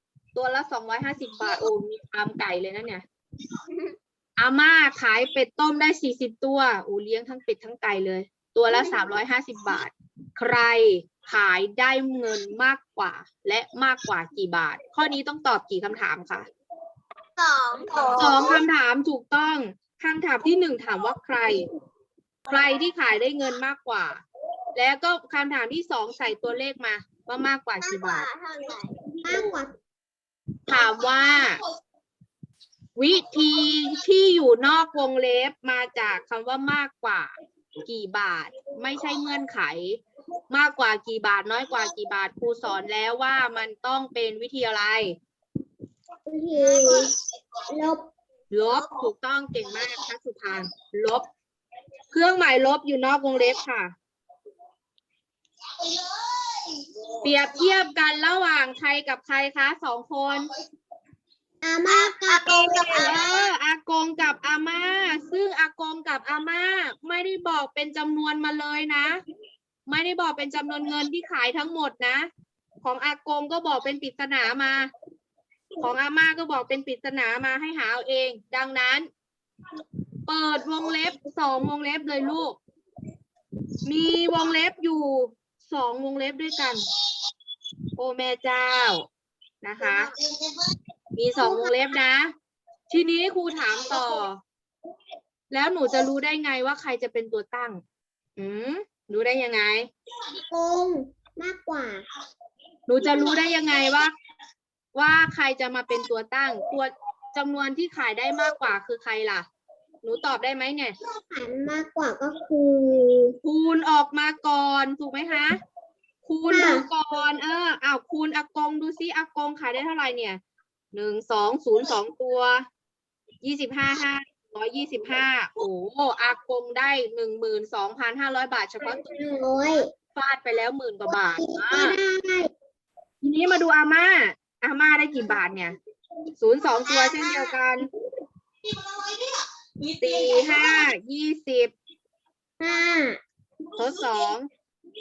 ตัวละสองร้อยห้าสิบบาทโอ้มีฟาร์มไก่เลยนะเนี่ย อาม่าขายเป็ดต้มได้สี่สิบตัวโอ้เลี้ยงทั้งเป็ดทั้งไก่เลย ตัวละสามร้อยห้าสิบบาท ใครขายได้เงินมากกว่า และมากกว่ากี่บาท ข้อนี้ต้องตอบกี่คำถามคะสองสองคำถามถูกต้องคำถามที่หนึ่งถามว่าใคร ใครที่ขายได้เงินมากกว่า แล้วก็คำถามที่สองใส่ตัวเลขมา ว่ามากกว่ากี่บาทเท่าไหร่มากกว่า ถามว่า วิธีที่อยู่นอกวงเล็บมาจากคำว่ามากกว่ากี่บาท ไม่ใช่เงื่อนไข มากกว่ากี่บาท น้อยกว่ากี่บาทครูสอนแล้วว่ามันต้องเป็นวิธีอะไร วิธีลบลบถูกต้องเก่งมากทักสุพานลบ เครื่องหมายลบอยู่นอกวงเล็บค่ะ เปรียบเทียบกันระหว่างใครกับใครคะสองคน อาม่ากับโกงกับเอออากงกับอาม่า ซึ่งอากงกับอาม่า ไม่ได้บอกเป็นจำนวนมาเลยนะ ไม่ได้บอกเป็นจำนวนเงินที่ขายทั้งหมดนะ ของอากงก็บอกเป็นปริศนามา ของอาม่าก็บอกเป็นปริศนามาให้หาเอาเอง ดังนั้น เปิดวงเล็บสองวงเล็บเลยลูก มีวงเล็บอยู่สองวงเล็บด้วยกัน โอแม่เจ้านะคะ มีสองวงเล็บนะ ทีนี้ครูถามต่อ แล้วหนูจะรู้ได้ไงว่าใครจะเป็นตัวตั้ง อืมรู้ได้ยังไง โกงมากกว่า หนูจะรู้ได้ยังไงว่า ว่าใครจะมาเป็นตัวตั้ง ตัวจำนวนที่ขายได้มากกว่าคือใครล่ะ หนูตอบได้ไหมเนี่ยหันมากกว่าก็คือ คูณออกมาก่อนถูกไหมคะ คูณค่ะ ดูก่อนเอออ้าวคูณอากงดูซิอากงขายได้เท่าไหร่เนี่ย หนึ่งสองศูนย์สองตัวยี่สิบห้าห้าร้อยยี่สิบห้าโอ้อากงได้หนึ่งหมื่นสองพันห้าร้อยบาทเฉพาะตัวห้าร้อยฟาดไปแล้วหมื่นกว่าบาทอ่าได้ทีนี้มาดูอาม่า อาม่าได้กี่บาทเนี่ยศูนย์สองตัวเช่นเดียวกันสี่ห้ายี่สิบห้าทดสอง